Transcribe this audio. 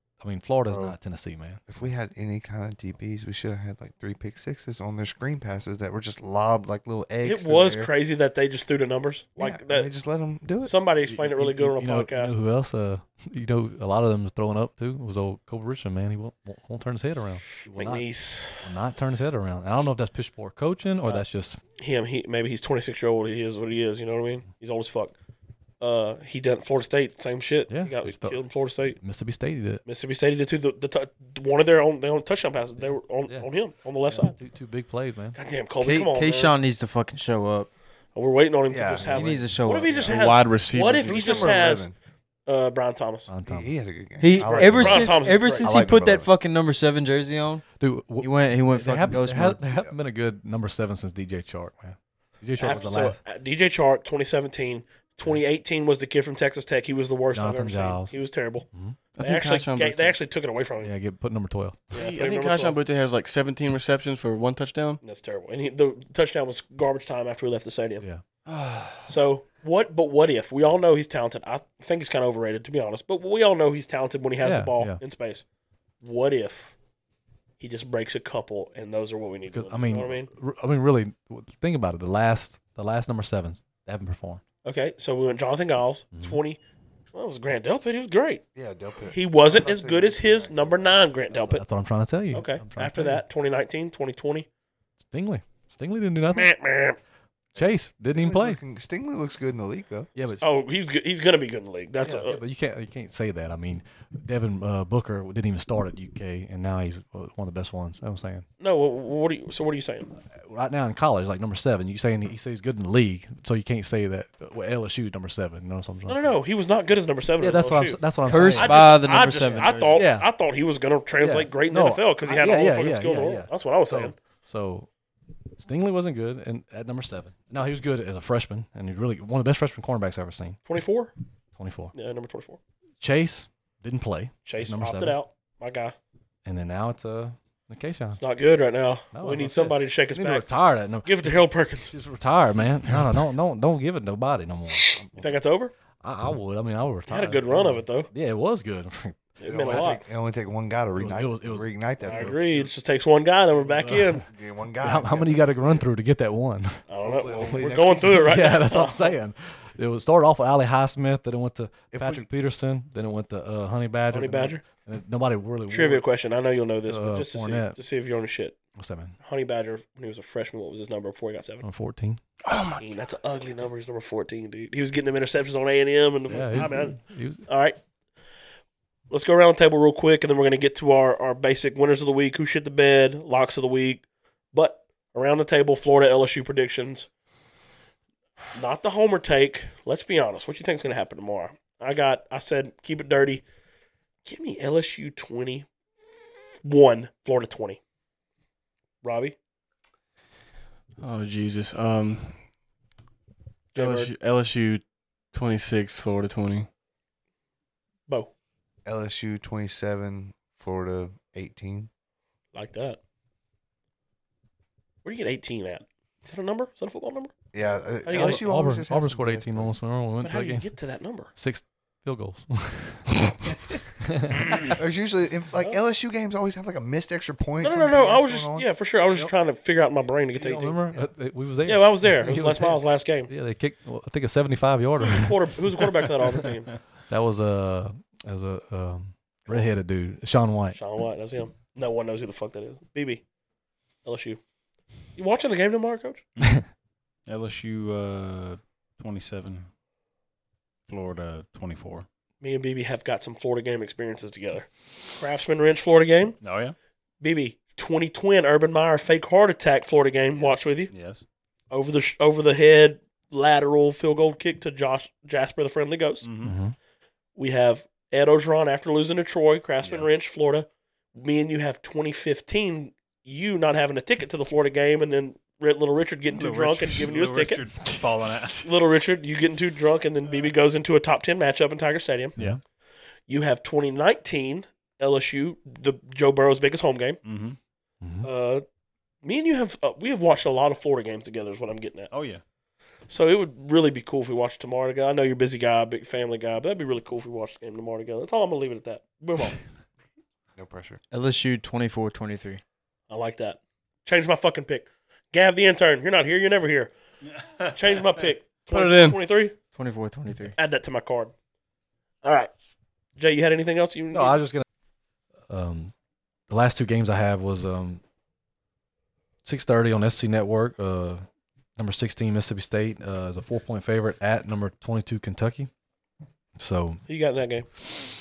I mean, Florida's Bro. not Tennessee, man. If we had any kind of DBs, we should have had like three pick sixes on their screen passes that were just lobbed like little eggs. It in the was air. crazy that they just threw the numbers Yeah, like and that. They just let them do it. Somebody explained it really good on a You know- you podcast. know who else? Uh, you know, a lot of them was throwing up too. Was old Kobe Richmond, man. He won't, won't, won't turn his head around. He will not, McNeese, will not turn his head around. I don't know if that's pish poor coaching or that's just him. He maybe he's twenty six year old. He is what he is. You know what I mean? He's old as fuck. Uh, he done Florida State. Same shit. Yeah, he got he's the- killed in Florida State. Mississippi State did it. Mississippi State he did too. The, the tou- one of their own their own touchdown passes. They were on, Yeah. on him on the left side. Two, two big plays, man. Goddamn, Colby, K- come on, man. Kayshawn needs to fucking show up. We're waiting on him Yeah, to just have. he a- needs to show What up. if he just A has wide receiver. What if he He's just number has 11. uh, Brian Thomas? Ron He, Thomas. he had a good game. He I like ever him. Brown since Thomas is ever great. since I like he put him, that brother. fucking number seven jersey on, Dude, wh- he went he went there fucking haven't, ghost there, has, mode. there hasn't been a good number seven since DJ Chark, man. DJ Chark After, was the so, last. uh, DJ Chark, 2017. 2018 was the kid from Texas Tech. He was the worst I've Jonathan ever Giles. seen. He was terrible. I They think actually, Kayshawn ga- Butte- they actually took it away from him. Yeah, get put number twelve. Yeah, I put him think number 12. Kaishan Butte has like 17 receptions for one touchdown. That's terrible. And he, the touchdown was garbage time after we left the stadium. Yeah. So what? But what if we all know he's talented? I think he's kind of overrated, to be honest. But we all know he's talented when he has Yeah, the ball yeah. in space. What if he just breaks a couple, and those are what we need? To Because win, I mean, you know what I mean? r- I mean, really, w- think about it. The last, the last number sevens they haven't performed. Okay, so we went Jonathan Giles, Mm-hmm. 20. Well, it was Grant Delpit. He was great. Yeah, Delpit. He wasn't as good as his number nine, Grant That's, Delpit. that's what I'm trying to tell you. Okay, I'm trying to after tell you. that, 2019, 2020. Stingley, Stingley didn't do nothing. Meh, meh. Chase didn't even Stingley's play. looking- Stingley looks good in the league though. Yeah, but Oh, he's go- he's gonna be good in the league. That's yeah, a, yeah, but you can't you can't say that. I mean, Devin uh, Booker didn't even start at UK, and now he's uh, one of the best ones. I'm saying no. wh- What are you? So what are you saying? right now in college, like number seven. You saying he says good in the league, so you can't say that uh, well, LSU is number seven. You know what I'm No, saying? no, no. He was not good as number seven. Yeah, at that's what I'm. LSU. s- That's what I'm Cursed saying. by the number I just, seven I jersey. thought Yeah. I thought he was gonna translate Yeah. great in No, the NFL because he I- had yeah, all the yeah, fucking yeah, skill in the yeah, world. yeah. That's what I was So- saying. So Stingley wasn't good and at number seven. No, he was good as a freshman, and he's really one of the best freshman cornerbacks I've ever seen. Twenty four. 24. Yeah, number twenty four. Chase didn't play, Chase number opted seven. out. My guy, and then now it's uh, Nikeishawn. it's not good right now. No, we that's need it. somebody to shake us He's back. retired. At no, Give it to Harold Perkins. just retire, man. No, no, don't, don't, don't give it to nobody no more. You think that's over? I, I would. I mean, I would He retire. had a good run of it though. Yeah, it was good. It It It meant a only lot. take- it only take one guy to reignite, it was- it was- reignite that. I though. agree. It just takes one guy, then we're back in. Yeah, one guy. how, how many you got to run through to get that one? I don't know. hopefully we're next going through it right yeah, now. that's what I'm saying. It was started off with Ali Highsmith, then it went to If Patrick Peterson, then it went to uh, Honey Badger. Honey then it- Badger? and it- nobody really Trivia wore- question. I know you'll know this, Uh, but just to see, Fournette. to see if you're on the shit. What's that man? Honey Badger, when he was a freshman, what was his number before he got seven? Number Uh, 14. Fourteen. That's an ugly number. He's number fourteen, dude. He was getting them interceptions on A and M, and the, Yeah, he I was, mean, I- he was- All right. Let's go around the table real quick, and then we're going to get to our, our basic winners of the week, who shit the bed, locks of the week. But around the table, Florida LSU predictions. Not the homer take. Let's be honest. What you think's going to happen tomorrow? I got. I said keep it dirty. Give me LSU twenty one, Florida twenty. Robbie, Oh, Jesus. Um, Jaybird. LSU, LSU 26, Florida 20. Bo, LSU twenty seven, Florida eighteen. like that. Where do you get eighteen at? Is that a number? Is that a football number? Yeah, do uh, you- LSU always Auburn, just has Auburn some scored big ass 18 plays. almost when we But went to how that do you game. get to that number? Six field goals. There's usually if, like LSU games always have like a missed extra point. No, no, no, some no. big I ass was just going on. yeah, for sure. I was just Yep. trying to figure out in my brain to get to You don't 18. remember? Uh, uh, we was there. Yeah, well, I was there. It was He Les there. Miles' last game. Yeah, they kicked. Well, I think a 75 yarder. Quarter, who was the quarterback for that Auburn team? that was a as a um, redheaded dude, Sean White. Sean White. That's him. No one knows who the fuck that is. BB, LSU. You watching the game tomorrow, Coach? LSU uh, 27, Florida 24. Me and BB have got some Florida game experiences together. Craftsman Ranch Florida game. Oh, yeah? BB, 20 twin Urban Meyer fake heart attack Florida game. Watch with you Yes. over the sh- over the head lateral field goal kick to Josh Jasper, the friendly ghost. Mm-hmm. Mhm. We have Ed Ogeron after losing to Troy, Craftsman Ranch, Florida. Me and you have 2015. You not having a ticket to the Florida game, and then Ri- little Richard getting too drunk and giving you his ticket. Falling out. Little Richard, you getting too drunk, and then BB goes into a top 10 matchup in Tiger Stadium. Yeah. You have 2019 LSU, the Joe Burrow's biggest home game. Mm-hmm. Uh, me and you have uh, we have watched a lot of Florida games together. Is what I'm getting at. Oh yeah. So it would really be cool if we watched tomorrow together. I know you're a busy guy, big family guy, but that'd be really cool if we watched the game tomorrow together. That's all I'm gonna leave it at that. Boom on. No pressure. LSU 24-23. I like that. Change my fucking pick. Gav the intern, you're not here. You're never here. Change my pick. Put it in. 23. 24-23. Add that to my card. All right, Jay, you had anything else? You Mm-hmm. No, I was just gonna. Um, the last two games I have was um. Six thirty on SC Network. Uh, number sixteen Mississippi State uh, is a four point favorite at number twenty two Kentucky. So Who you got in that game.